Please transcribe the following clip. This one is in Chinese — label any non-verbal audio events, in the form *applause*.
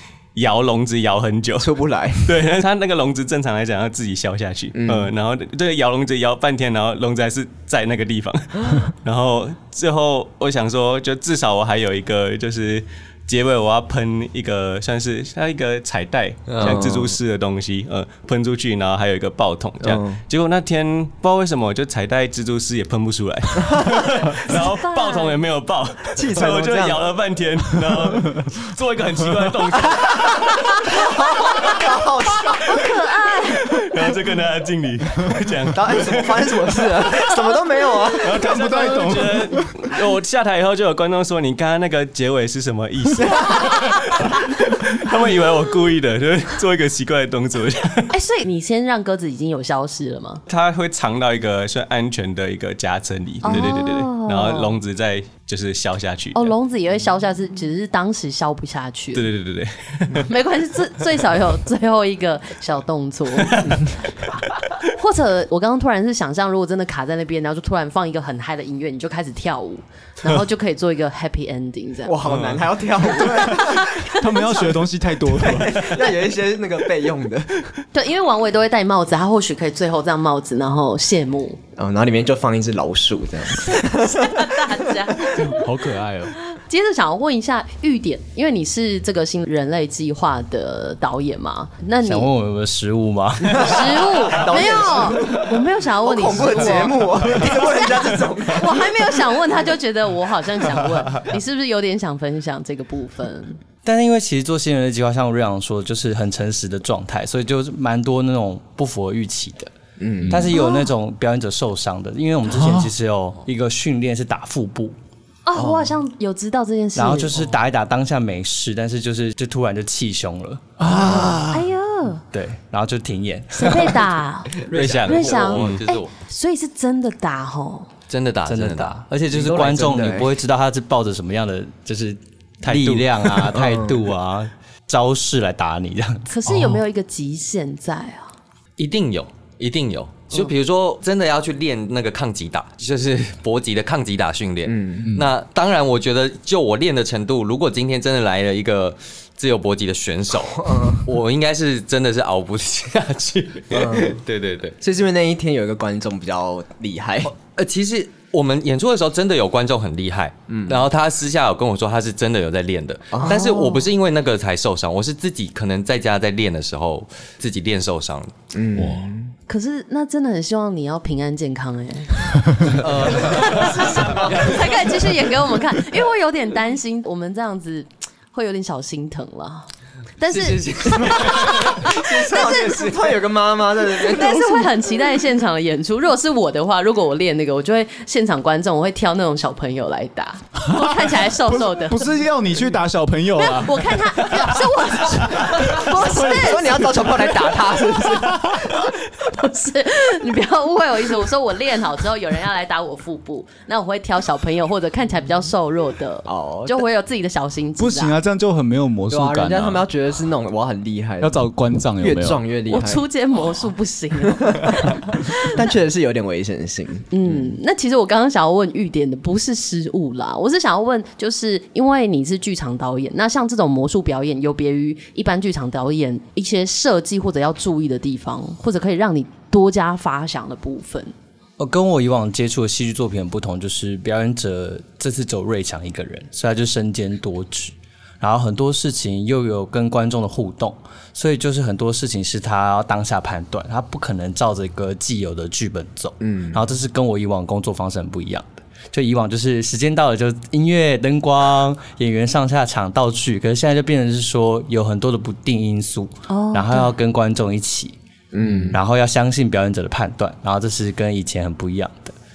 摇笼子摇很久，出不来， *laughs* 对，但是它那个笼子正常来讲要自己消下去，嗯、然后对摇笼子摇半天，然后笼子还是在那个地 *laughs* 方，然后最后我想说，就至少我还有一个就是。结尾我要喷一个算是像一个彩带，像蜘蛛丝的东西，呃，喷出去，然后还有一个爆筒这样。嗯结果那天不知道为什么，就彩带蜘蛛丝也喷不出 *laughs* 来，然后爆筒也没有爆， *laughs* 气所以场我都就这样摇了半天，然后做一个很奇怪的动作， *laughs* 然后就跟大家敬礼，这样。然后哎，什么发生什么事了？什么都没有啊！然后看不太懂，觉得我下台以后就有观众说你刚刚那个结尾是什么意思？ *laughs* 他们以为我故意的，就是做一个奇怪的 *laughs* 动作。 *laughs* 哎、所以你先让鸽子已经有消失了吗？它会藏到一个算安全的一个夹层里，对对对对对，然后笼子再就是消下去。哦，笼子也会消下去，只是当时消不下去。对对对对对， *laughs* 没关系，最最少有最后一个小动作。 *laughs* 嗯或者我刚刚突然是想象，如果真的卡在那边，然后就突然放一个很嗨的音乐，你就开始跳 *laughs* 舞，然后就可以做一个 happy ending 这样。 *laughs* 哇，好难，还要 *laughs* 跳舞，他们要学的东西太多了。要有一些那个备用的。对，因为王伟都会戴帽子，他或许可以最后这样帽子，然后谢幕嗯，然后里面就放一只老鼠这样。大家。好可爱哦！接着想要问一下玉点，因为你是这个新人类计划的导演嘛？那你食想问物我有没有失误吗？没有？我没有想要问你恐食怖物的节哦目哦，一直问人家这种。 *laughs* *laughs* 我还没有想问，他就觉得我好像想问， *laughs* 你是不是有点想分享这个部分？但是因为其实做新人类计划，像瑞阳说，就是很诚实的状态，所以就是蛮多那种不符合预期的。嗯，但是也有那种表演者受伤的，因为我们之前其实有一个训练是打腹部，哦，我好像有知道这件事。然后就是打一打，当下没事，但是就是就突然就气胸了，哎呀，对，然后就停演。谁被打？瑞祥，瑞祥我，就是我哎所以是真的打哦吼。真的打，真真的的打打。，而且就是观众，你都来真的你欸不会知道他是抱着什么样的就是力量啊、态度啊、招式来打你这样子。可是有没有一个极限在啊？一定有，一定有。就比如说，真的要去练那个抗击打， *laughs* 就是搏击的抗击打训练。嗯，那当然，我觉得就我练的程度，如果今天真的来了一个自由搏击的选 *laughs* 手，我应该是真的是熬不下 *laughs* 去。对对对，所以是不是那一天有一个观众比较厉害？呃，其实我们演出的时候真的有观众很厉害，嗯，哦然后他私下有跟我说他是真的有在练的，但是我不是因为那个才受伤，我是自己可能在家在练的时候自己练受伤，可是那真的很希望你要平安健康哎、是什么？ *laughs* 才可以继续演给我们看，因为我有点担心，我们这样子会有点小心疼啦。但是是但是突然有个妈妈在 *laughs* *laughs* 那边，但是会很期待现场的演出。如果是我的话，如果我练那个，我就会现场观众，我会挑那种小朋友来 *laughs* 打，我看起来瘦瘦的不。是要你去打小朋友没有啊，，我看他没有是我，不是说你要找小朋友来打他，是不是？不是，你不要误会我意思。我说我练好之后，有人要来打我腹部，那我会挑小朋友或者看起来比较瘦弱的，哦就会有自己的小心机。 *laughs* 不行！啊，这样就很没有魔术 *laughs* 对啊，人感家他们要啊。觉得是那种我很厉害的，要找官长有越没有？壮越厉我害，出街魔术不行哦、但确实是有点危险性。嗯，那其实我刚刚想要问玉点的不是失误啦，我是想要问，就是因为你是剧场导演，那像这种魔术表演有别于一般剧场导演一些设计或者要注意的地方，或者可以让你多加发想的部 *laughs* 分。呃，跟我以往接触的戏剧作品很不同，就是表演者这次走瑞强一个人，所以他就身兼多职，然后很多事情又有跟观众的互动，所以就是很多事情是他要当下判断，他不可能照着一个既有的剧本走。嗯，然后这是跟我以往工作方式很不一样的。就以往就是时间到了就音乐、灯光、演员上下场、道具，可是现在就变成是说有很多的不定因素，然后要跟观众一起，嗯，然后要相信表演者的判断，然后这是跟以前很不一样的。